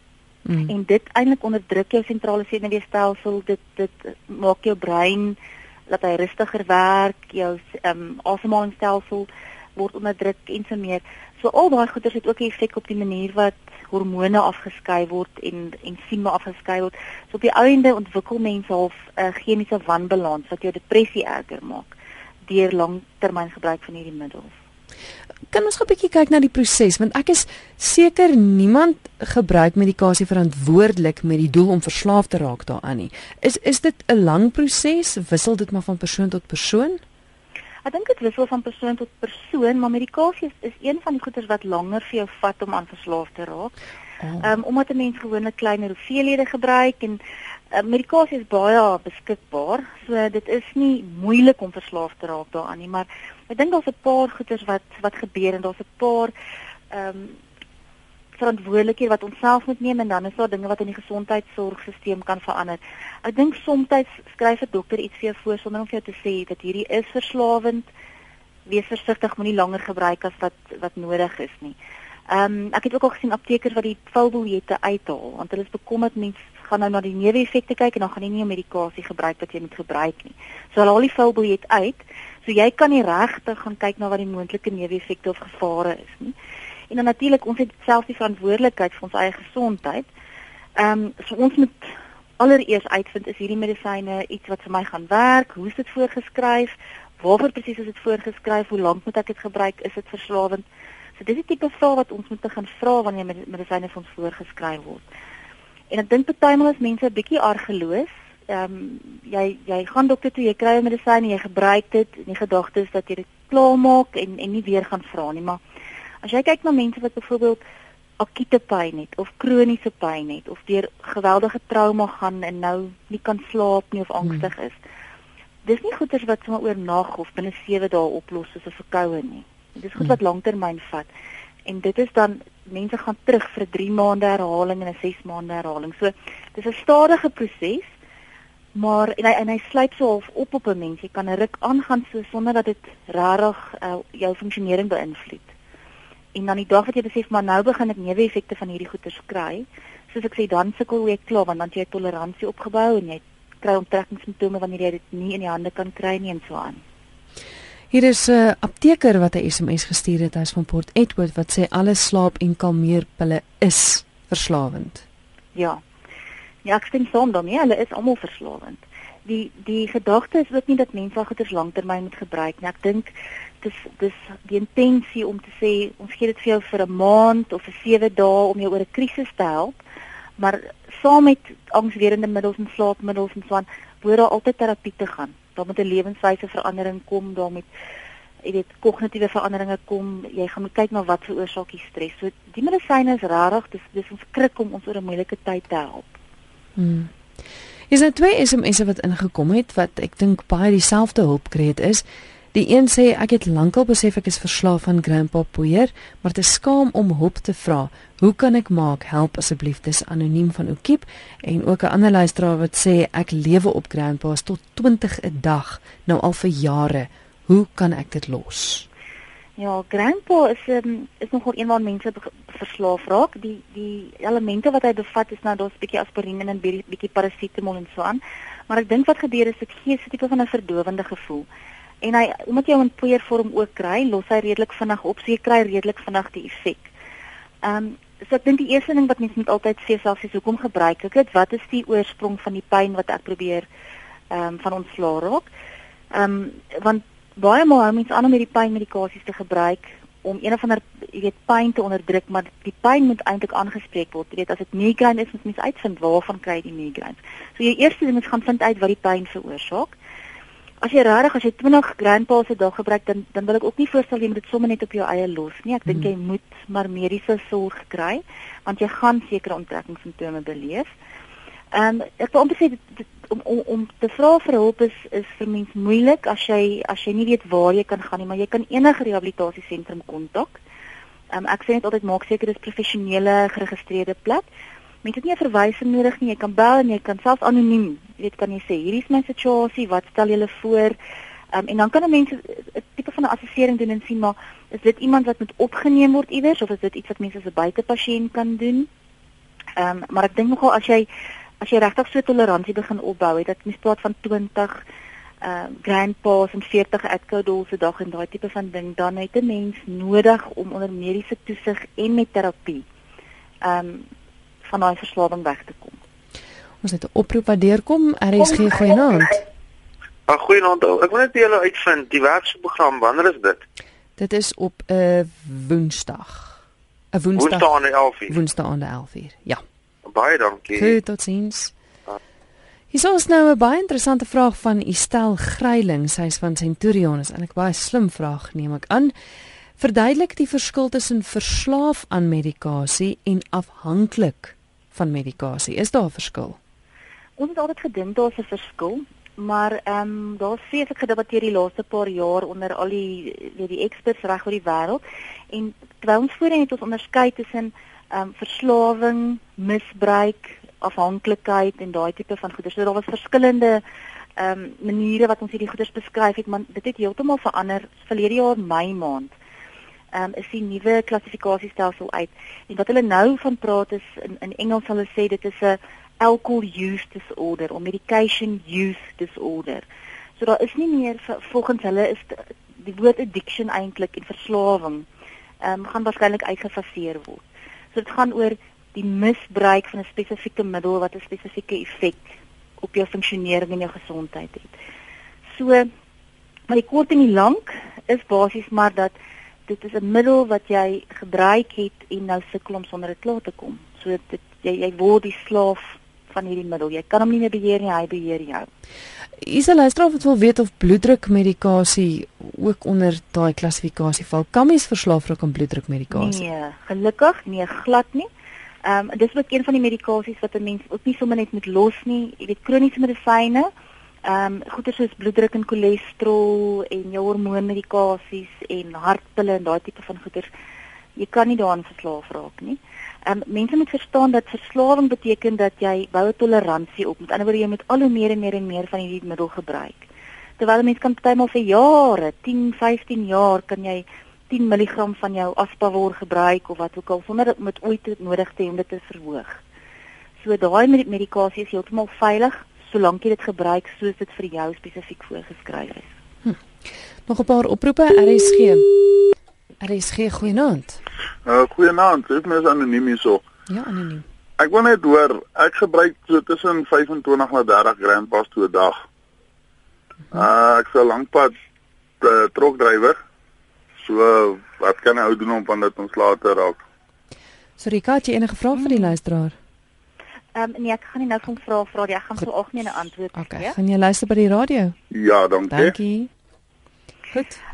Mm. En dit eintlik onderdruk jou sentrale senuweestelsel, dit dit maak jou brein dat hy rustiger werk, jou ehm um, asemhalingsstelsel word onderdruk en so meer. So al daai goeters het ook 'n effek op die manier wat hormone afgeskei word en ensieme afgeskei word. So op die einde ontwikkel mense half 'n uh, chemiese wanbalans wat jou depressie erger maak deur langtermyngebruik van hierdie middels kan ons gou 'n bietjie kyk na die proses want ek is seker niemand gebruik medikasie verantwoordelik met die doel om verslaaf te raak daaraan nie. Is is dit 'n lang proses? Wissel dit maar van persoon tot persoon? Ek dink dit wissel van persoon tot persoon, maar medikasie is, is een van die goeders wat langer vir jou vat om aan verslaaf te raak. Oh. Ehm oh. um, omdat 'n mens gewoonlik kleiner hoeveelhede gebruik en medikasie is baie beskikbaar. So dit is nie moeilik om verslaaf te raak daaraan nie, maar Ek dink daar's 'n paar goeters wat wat gebeur en daar's 'n paar ehm um, verantwoordelikheid wat ons self moet neem en dan is daar dinge wat in die gesondheidsorgstelsel kan verander. Ek dink soms skryf 'n dokter iets vir jou voor sonder om vir jou te sê dat hierdie is verslawend. Wees versigtig, moenie langer gebruik as wat wat nodig is nie. Ehm um, ek het ook al gesien aptekers wat die vulbiljette uithaal want hulle is bekommerd mense gaan nou na die neeweffekte kyk en dan gaan jy nie 'n medikasie gebruik wat jy moet gebruik nie. So hulle haal die vulbiljet uit. So jy kan nie regtig gaan kyk na wat die moontlike neeweffekte of gevare is nie. En dan natuurlik ons het self die verantwoordelikheid vir ons eie gesondheid. Ehm um, so ons moet allereers uitvind is hierdie medisyne iets wat vir my gaan werk? Hoe is dit voorgeskryf? Waarvoor presies is dit voorgeskryf? Hoe lank moet ek dit gebruik? Is dit verslawend? So dis die tipe vrae wat ons moet begin vra wanneer medisyne vir ons voorgeskryf word. En ek dink partymal is mense 'n bietjie argeloos. Ehm um, jy jy gaan dokter toe, jy kry 'n medisyn en jy gebruik dit en die gedagte is dat jy dit klaarmaak en en nie weer gaan vra nie, maar as jy kyk na mense wat byvoorbeeld akute pyn het of kroniese pyn het of deur geweldige trauma gaan en nou nie kan slaap nie of angstig hmm. is. Dis nie goeters wat sommer oor nag of binne 7 dae oplos soos 'n verkoue nie. Dis goed wat hmm. lanktermyn vat. En dit is dan mense gaan terug vir 'n 3 maande herhaling en 'n 6 maande herhaling. So dis 'n stadige proses. Maar en hy en hy sluip so half op op 'n mens. Jy kan 'n ruk aangaan so sonder dat dit regtig uh, jou funksionering beïnvloed. En dan die dag wat jy besef maar nou begin ek neeweffekte van hierdie goeters kry, soos ek sê dan sukkel jy klaar want dan jy toleransie opgebou en jy kry onttrekkingssimptome wanneer jy dit nie in die hande kan kry nie en so aan. Hier is 'n uh, apteker wat 'n SMS gestuur het uit van Port Edward wat sê alle slaap en kalmeerpille is verslawend. Ja. Ja, ek stem saam daarmee, hulle is almal verslawend. Die die gedagte is ook nie dat mense al goeders lanktermyn moet gebruik nie. Ek dink dis dis die intensie om te sê ons gee dit vir jou vir 'n maand of vir 7 dae om jou oor 'n krisis te help. Maar saam met angswerende middels en slaapmiddels en so aan, word daar altyd terapie te gaan daar moet 'n lewenswyse verandering kom, daar moet jy weet kognitiewe veranderinge kom. Jy gaan moet kyk na wat veroorsaak die stres. So die medisyne is rarig, dis dis ons krik om ons oor 'n moeilike tyd te help. Hmm. Is daar twee SMS'e wat ingekom het wat ek dink baie dieselfde hulpkreet is. Die een sê ek het lankal besef ek is verslaaf aan grandpa poeier, maar te skaam om hulp te vra. Hoe kan ek maak? Help asseblief. Dis anoniem van Okiep en ook 'n ander luisteraar wat sê ek lewe op grandpa's tot 20 'n dag nou al vir jare. Hoe kan ek dit los? Ja, grandpa is um, is nogal een van mense verslaaf raak. Die die elemente wat hy bevat is nou daar's 'n bietjie aspirien en 'n bietjie parasetamol en so aan. Maar ek dink wat gebeur is dit gee 'n tipe van 'n verdowende gevoel en hy omdat jy hom in poeiervorm ook kry, los hy redelik vinnig op, so jy kry redelik vinnig die effek. Ehm um, so ek dink die eerste ding wat mens moet altyd sê selfs is hoekom gebruik ek dit? Wat is die oorsprong van die pyn wat ek probeer ehm um, van ontslaa raak? Ehm um, want baie maal hou mense aan om hierdie pynmedikasies te gebruik om een of ander jy weet pyn te onderdruk, maar die pyn moet eintlik aangespreek word. Jy weet as dit migraine is, moet mens uitvind waarvan kry jy die migraine. So jy eerste ding moet gaan vind uit wat die pyn veroorsaak as jy regtig as jy 20 grandpas se dag gebruik dan dan wil ek ook nie voorstel jy moet dit sommer net op jou eie los nie. Ek dink hmm. jy moet maar mediese sorg kry want jy gaan sekere onttrekkingssimptome beleef. Ehm, ek wil amper sê dit, dit, om om om te vra vir hulp is is vir mens moeilik as jy as jy nie weet waar jy kan gaan nie, maar jy kan enige rehabilitasiesentrum kontak. Um, ek sê net altyd maak seker dis professionele geregistreerde plek mense het nie 'n verwysing nodig nie. Jy kan bel en jy kan self anoniem, jy weet kan jy sê, hierdie is my situasie, wat stel julle voor? Um, en dan kan mense 'n tipe van 'n assessering doen en sien maar is dit iemand wat moet opgeneem word iewers of is dit iets wat mense as 'n buitepasiënt kan doen? Ehm um, maar ek dink nogal as jy as jy regtig so toleransie begin opbou, het dit mens praat van 20 ehm uh, grandpas en 40 adults se dag en daai tipe van ding, dan het 'n mens nodig om onder mediese toesig en met terapie ehm um, van daai verslawing weg te kom. Ons het 'n oproep wat deurkom. RSG goeienaand. Ag goeienaand. Ek wil net julle uitvind die werksprogram wanneer is dit? Dit is op 'n uh, Woensdag. 'n Woensdag. Woensdag aan die 11:00. Woensdag aan die 11:00. Ja. Baie dankie. Goed, totsiens. Hier is nou 'n baie interessante vraag van Estel Gryiling. Sy is van Centurion. Is eintlik baie slim vraag, neem ek aan. Verduidelik die verskil tussen verslaaf aan medikasie en afhanklik van medikasie. Is daar 'n verskil? Ons het gedink daar's 'n verskil, maar ehm um, daar's vreeslik gedebatteer die laaste paar jaar onder al die weet die experts reg oor die wêreld en terwyl ons voorheen het ons onderskei tussen ehm um, verslawing, misbruik, afhanklikheid en daai tipe van goeder. So daar was verskillende ehm um, maniere wat ons hierdie goeders beskryf het, maar dit het heeltemal verander verlede jaar Mei maand. Um, is die nuwe klassifikasiestelsel uit. En wat hulle nou van praat is in in Engels hulle sê dit is 'n alcohol use disorder of medication use disorder. So daar is nie meer volgens hulle is die woord addiction eintlik en verslawing ehm um, gaan waarskynlik uitgefaseer word. So dit gaan oor die misbruik van 'n spesifieke middel wat 'n spesifieke effek op jou funksionering en jou gesondheid het. So maar die kort en die lank is basies maar dat dit is 'n middel wat jy gebruik het en nou sukkel om sonder dit klaar te kom. So dit jy jy word die slaaf van hierdie middel. Jy kan hom nie meer beheer nie, hy beheer jou. Isela Straf het wil weet of bloeddrukmedikasie ook onder daai klassifikasie val. Kan mens verslaaf raak aan bloeddrukmedikasie? Nee, gelukkig nee, glad nie. Ehm um, dis ook een van die medikasies wat 'n mens ook nie sommer net moet los nie. Jy weet kroniese medisyne, ehm um, goeie soos bloeddruk en cholesterol en jou hormoonmedikasies en hartpille en daai tipe van goeder. Jy kan nie daaraan verslaaf raak nie. Ehm um, mense moet verstaan dat verslawing beteken dat jy bou 'n toleransie op. Met ander woorde jy moet al hoe meer en meer en meer van hierdie middel gebruik. Terwyl 'n mens kan partymal vir jare, 10, 15 jaar kan jy 10 mg van jou aspavor gebruik of wat ook al sonder dit met ooit nodig te hê om dit te verhoog. So daai medikasie is heeltemal veilig solank jy dit gebruik soos dit vir jou spesifiek voorgeskryf is. Hm. Nog 'n paar oproepe RSG. RSG goeienaand. Uh goeienaand, dit is anoniem hierso. Ja, anoniem. Ek wil net hoor, ek gebruik so tussen 25 na 30 gram pas toe 'n dag. Uh ek sou lankpad uh, trokdrywer So wat kan 'n ou doen om van dit ontslae te raak? Sorry, Katjie, enige vraag vir die hmm. luisteraar? Ehm um, nee, ek gaan nie nou van vra vra nie. Ek gaan Goed. so algemene antwoord gee. Okay, gaan jy luister by die radio? Ja, dankie. Dankie. Goed.